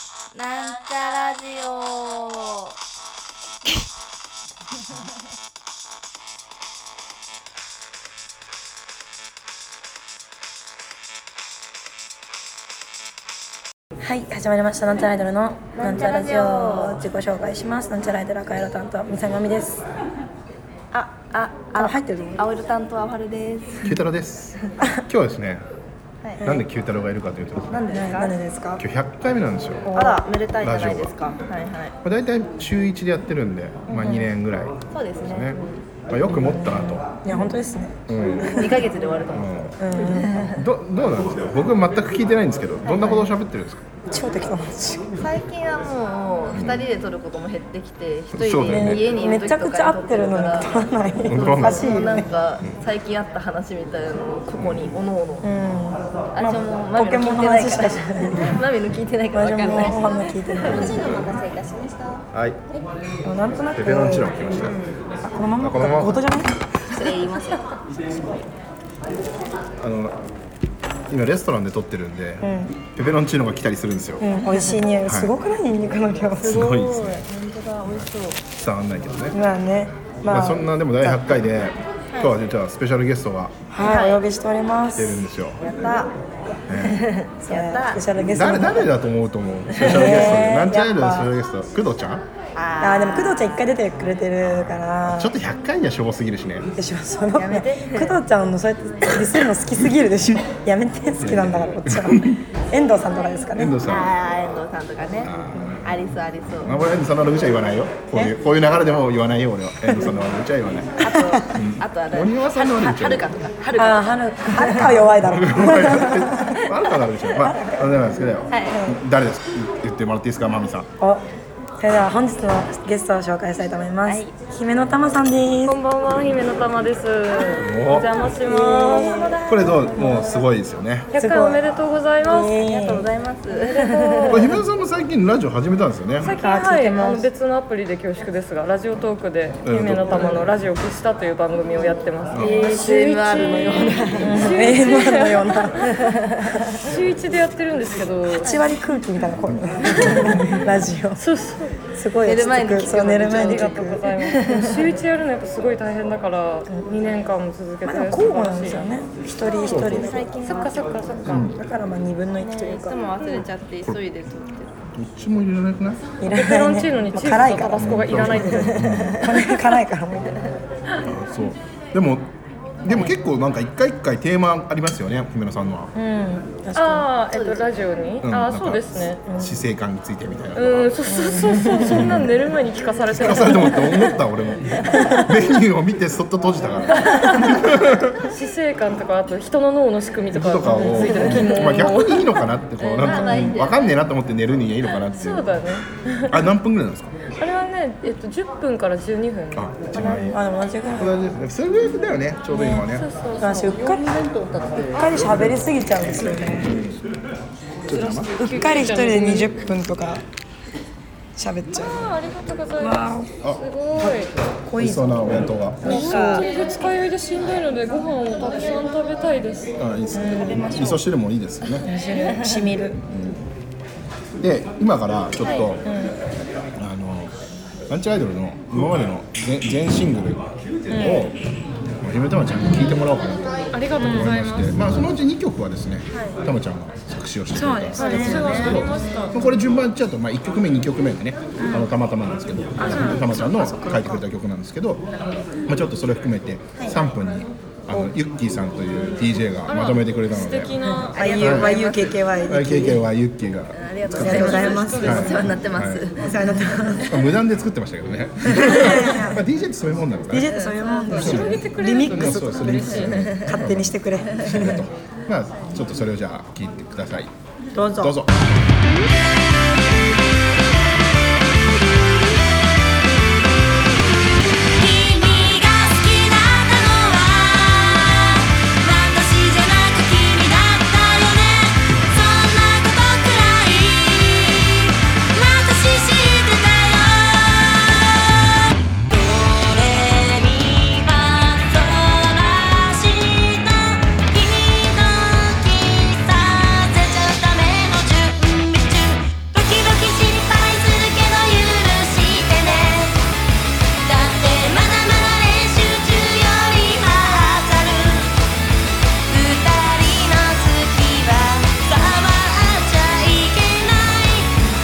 なんちゃラジオはい始まりましたなんちゃらアイドルのなんちゃラジなオんち自己紹介しますなんちゃらアイドル赤色担当三沢美ですあああ入ってるの青色担当あはるです九太郎です。今日はですね、はいなんで九太郎がいるかというとですね、なんでですなんかでですか今日100回目なんですよ。まあらめでたいじゃないですかはいはいあ、大体週1でやってるんで、まあ、2年ぐらいでそうですすねね。まあ、よく持ったなと。いや本当ですねうん2ヶ月で終わると思ううんどどうなんですか僕全く聞いてないんですけどどんなことを喋ってるんですか超適当なんですよ最近はもう2人で撮ることも減ってきて1人そうだよでね家にいるめ時ちゃとくちゃか合に撮っっててるるかのにら撮らない当おだかしいもようなんねか最近あった話みたいなのをここにおのおのうん私はもうマポミケのモ聞ンいてないの話しかからしない マミの聞いてないから私分かんもないあ んま聞いてないはいでもなんとなくペペロンチーノ来ましたあこのままあこのままごとじゃないそれ言いますよあの今レストランで撮ってるんで、ペペロンチーノが来たりするんですよ、うん美味しい匂いすごくないニンニクの量すごいですね本当だ美味しそう伝わんないけどね、まあねままあ、そんあなでも第100回で今日は実はスペシャルゲストがはいお呼びしておりま来てるんすですよやったそれたスペシャルゲスト誰の誰だと思う と思うスペシャルゲストで、えーなんちゃらアイドルやっのスぱペシャルゲスト工藤ちゃんあーでも工藤ちゃん一回出てくれてるからちょっと100回にはしょぼすぎるしねでしょそのやめて工藤ちゃんのそうやってディスるの好きすぎるでしょやめて好きなんだからこっちは遠藤さんとかですかね遠藤さんあー遠藤さんとかねありそうありそうまあこれ遠藤さんの悪口は言わないよこういうこういう流れでも言わないよ 俺は遠藤さんの悪口は言わないあと、あとあれ森山さんの悪口はるかとかはるかあーはるかはるかは弱いだろうあるかなるでしょ。まあ、あれなんですけど、誰ですか。言ってもらっていいですか、まみさん。 おそれでは本日のゲストを紹介したいと思います、姫の玉さんですこんばんは、姫の玉です。おお邪魔しまこれどう、もうすごいですよね。す。100回おめでとうございます。えーありがとうございます。これ、ひめさんも最近ラジオ始めたんですよね。最近あ聞はいい、てあますの別のアプリで恐縮ですが、ラジオトークでうん姫の玉のラジオ消したという番組をやってます。 ASMR のようなえー、今のような週一でやってるんですけど、 8割空気みたいな声ラジオそうそう。すごい落寝るち着く前に聞くそう寝る前あにり聞がとうごくざいます。週一やるのやっぱすごい大変だから、2年間も続けまあてでも素交晴互らなんしですよい。ね一人一人でそっかそっかそっか。だからまあ2分の1というかでも忘れちゃって急いで撮ってどっちも入れられなくない。いらペペロないンチーノねにまあチー辛ズいかとタバらスコがいらないって。辛いからもうあそう。でも、でも結構なんか一回一回テーマありますよね、ひめさんのは。うん確かああ、えっとラジオに。んあなあ、んかそうですね。死生観についてみたいな。うん、そうそうそうそう、そんなん寝る前に聞かされてる。それでもって思った俺もメニューを見てそっと閉じたから死生観とか、あと人の脳の仕組みとかとかを、ついてる疑問まあ、逆にいいのかなってこうなんかうんわかんねえなと思って寝るにはいいのかなっていそううだね。あ何分ぐらいなんですかあれはね、えっと、10分から12分。あ一番いいにあでも同じぐらい同じですね。それぐらいだよね。ちょうど今ね。そうそうそう。私うっかりうっかり喋りすぎちゃうんですよねうっかり一人で20分とか喋っちゃうあありがとうございます。すご美味しそうなお弁当が。い。結構使い合いでしんどいので、ご飯をたくさん食べたいです。あ、いいですね。味噌汁もいいですよね。しみるで、今からちょっと、あのランチアイドルの今までの全全シングルを、ひめたまちゃんに聞いてもらおうかなと思いありがとうございまましす。て、まあそのうち二曲はですね、たまちゃんが作詞をしてくれたやつなんですけど、まあこれ順番に言っちゃうとまあ一曲目二曲目でね、あのたまたまなんですけど、たまちゃんの書いてくれた曲なんですけど、まあちょっとそれ含めて三分に。あのユッキーさんという DJ がまとめてくれたので、な。 IUYUKKY で YKK はユッキーがありがとうございますお世話になってます、はいお世話になってますまあ無断で作ってましたけどねまあ DJ ってそういうもんだから DJ ってそういうもんで広げてくリれるミとッねクスそとうかそれ嬉しいね勝手にしてくれそれだとまあちょっとそれをじゃあ聞いてくださいどうぞどうぞ「君が好きだったのは私じゃなく君だったよね」「そんなことくらい私知ってたよ」「ドレミファソラシド」「君とキスさせちゃうための準備」